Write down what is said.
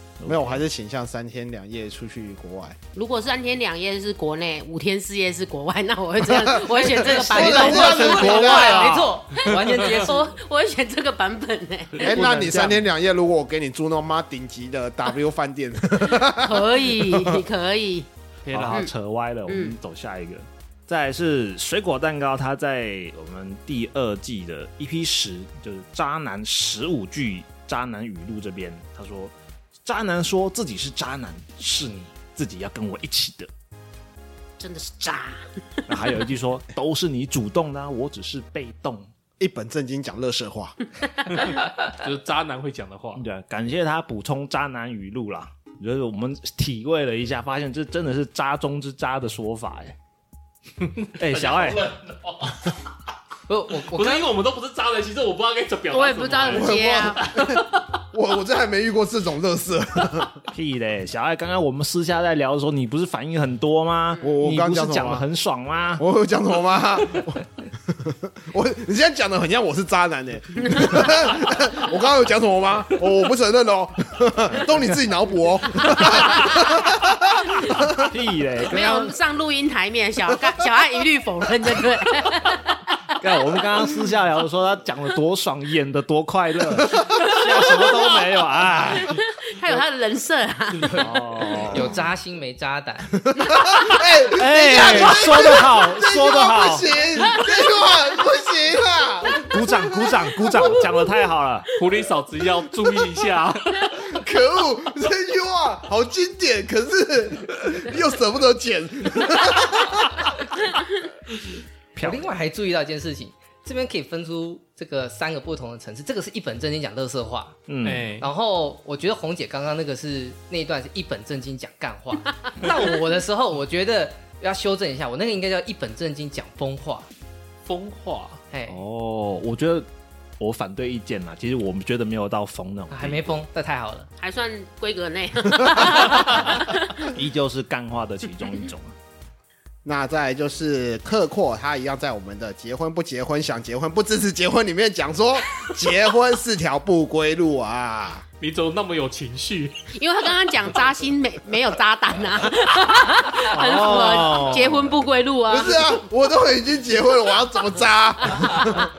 没有，我还是倾向三天两夜出去 国外。如果三天两夜是国内，五天四夜是国外， 那我会这样， 我会选这个版本谁让。你选国外 啊没错，完全接受。我我会选这个版本 呢、哎，那你三天两夜，如果我给你住那种妈顶级的 W 饭店，可以，可以，可以好啦，嗯好，扯歪了，我们走下一个。再来是水果蛋糕，它在我们第二季的 EP 十，就是渣男十五句渣男语录这边，他说：“渣男说自己是渣男，是你自己要跟我一起的。真的是渣。”那还有一句说：“都是你主动的啊、我只是被动。一本正经讲乐色话，就是渣男会讲的话”。 对啊，感谢他补充渣男语录啦。就是我们体味了一下，发现这真的是渣中之渣的说法哎。 哎、小爱，不，我我不是刚因为我们都不是渣男，其实我不知道该怎么表达。我也不知道怎么接啊。我我这还没遇过这种 乐色。屁嘞！小爱，刚刚我们私下在聊的时候，你不是反应很多吗？我我你刚不讲是什么讲的啊吗很爽吗？我有讲什么吗？我我你现在讲的很像我是渣男呢、欸 我刚刚有讲什么吗？我我不承认哦， 都你自己脑补哦。 屁嘞！没有上录音台面，小 爱小爱一律否认，对不对？看我们刚刚私下聊的时候，他讲的多爽，演的多快乐， 现在什么都没有啊！他有他的人设啊，哦，有扎心没扎胆，哎、哎，说得好，说得这句话好不，行，这句话不行啊！鼓掌，鼓掌，鼓掌，讲的太好了。狐狸嫂子要注意一下，可恶，这句话好经典，可是又舍不得剪。我漂另亮，外还注意到一件事情，这边可以分出这个三个不同的层次。这个是一本正经讲乐色话，嗯，哎，然后我觉得红姐刚刚那个是那一段是一本正经讲干话，到我的时候，我觉得要修正一下，我那个应该叫一本正经讲疯话。风化哎，哦，我觉得我反对意见啦。其实我们觉得没有到疯那种地步，啊还没疯，那太好了。还算规格内。依旧是干话的其中一种啊。那再来就是克阔，他一样在我们的结婚不结婚、想结婚不支持结婚里面讲说，结婚是条不归路 啊。你怎么那么有情绪？因为他刚刚讲扎心没没有扎胆啊，哦 很符合结婚不归路啊不。是啊，我都已经结婚了，我要怎么渣？